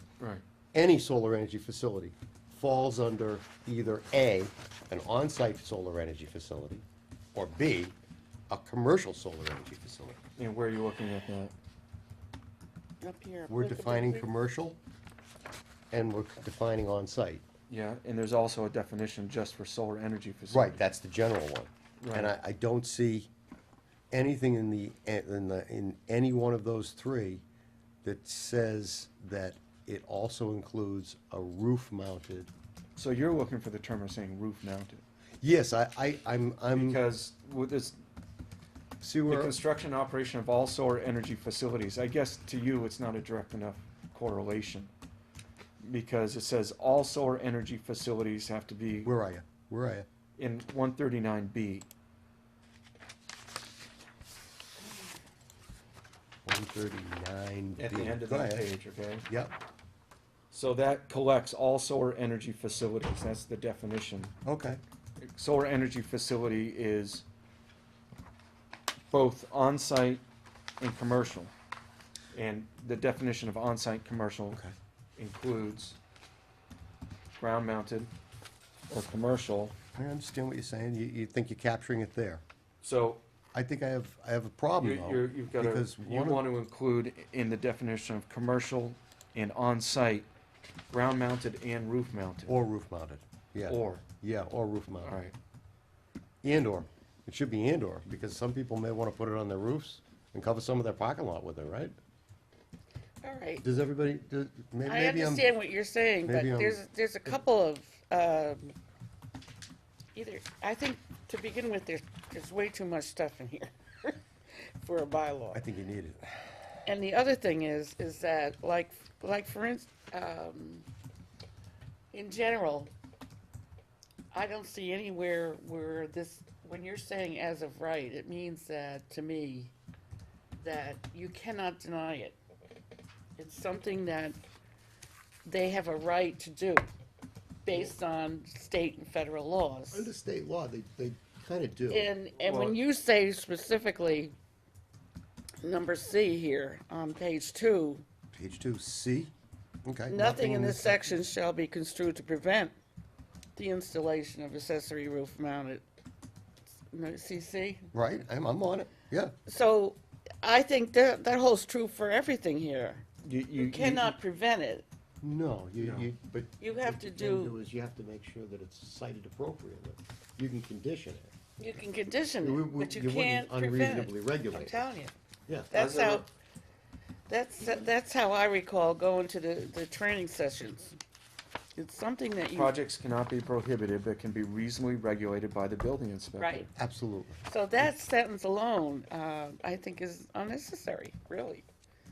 Right. any solar energy facility falls under either A, an on-site solar energy facility, or B, a commercial solar energy facility. And where are you looking at that? Up here. We're applicable defining to- commercial, and we're defining on-site. Yeah, and there's also a definition just for solar energy facility. Right, that's the general one. And I, Right. I don't see anything in the, in the, in any one of those three that says that it also includes a roof-mounted. So you're looking for the term of saying roof mounted, Yes, I, I, I'm, I'm, because with this, see the where, construction and operation of all solar energy facilities, I guess to you, it's not a direct enough correlation. Because it says all solar energy facilities have to be where are you? Where are you? in one thirty-nine B. One thirty-nine B. At the end of that page, okay? Yep, So that collects all solar energy facilities, that's the definition. okay, solar energy facility is both on-site and commercial. And the definition of on-site commercial okay. includes ground-mounted or commercial. I understand what you're saying. You, you think you're capturing it there. So I think I have, I have a you- problem you're, though. you've got to, because you one of- want to include in the definition of commercial and on-site, ground-mounted and roof-mounted. Or roof-mounted, yeah. Or, Yeah, or roof-mounted. all right, And/or, it should be and/or, because some people may want to put it on their roofs and cover some of their parking lot with it, right? All right. Does everybody, does, may- I maybe I'm, understand what you're saying, but maybe I'm- there's, there's a couple of, um, either, I think to begin with, there's, there's way too much stuff in here for a I bylaw. think you need it. And the other thing is, is that like, like for instance, um, in general, I don't see anywhere where this, when you're saying as of right, it means that, to me, that you cannot deny it. It's something that they have a right to do based on state and federal Under laws. state law, they, they kind of do. And, and Well- when you say specifically, number C here on page two, Page two, C? Okay. Nothing in this section shall be construed to prevent the installation of accessory roof mounted, no, CC? Right, I'm, I'm on it, yeah. So I think that, that holds true for everything here. you, you. You you- cannot prevent it. No, you, No. you, but. You have what to you can do- Is you have to make sure that it's cited appropriately. You can condition it. You can condition We- it, we- but you you wouldn't can't prevent unreasonably it. regulate I'm it. telling you. Yeah. That's As a- how, that's, that's how I recall going to the, the training sessions. It's something that you, Projects cannot be prohibited, but can be reasonably regulated by the building inspector. right. Absolutely. So that sentence alone, uh, I think is unnecessary, really.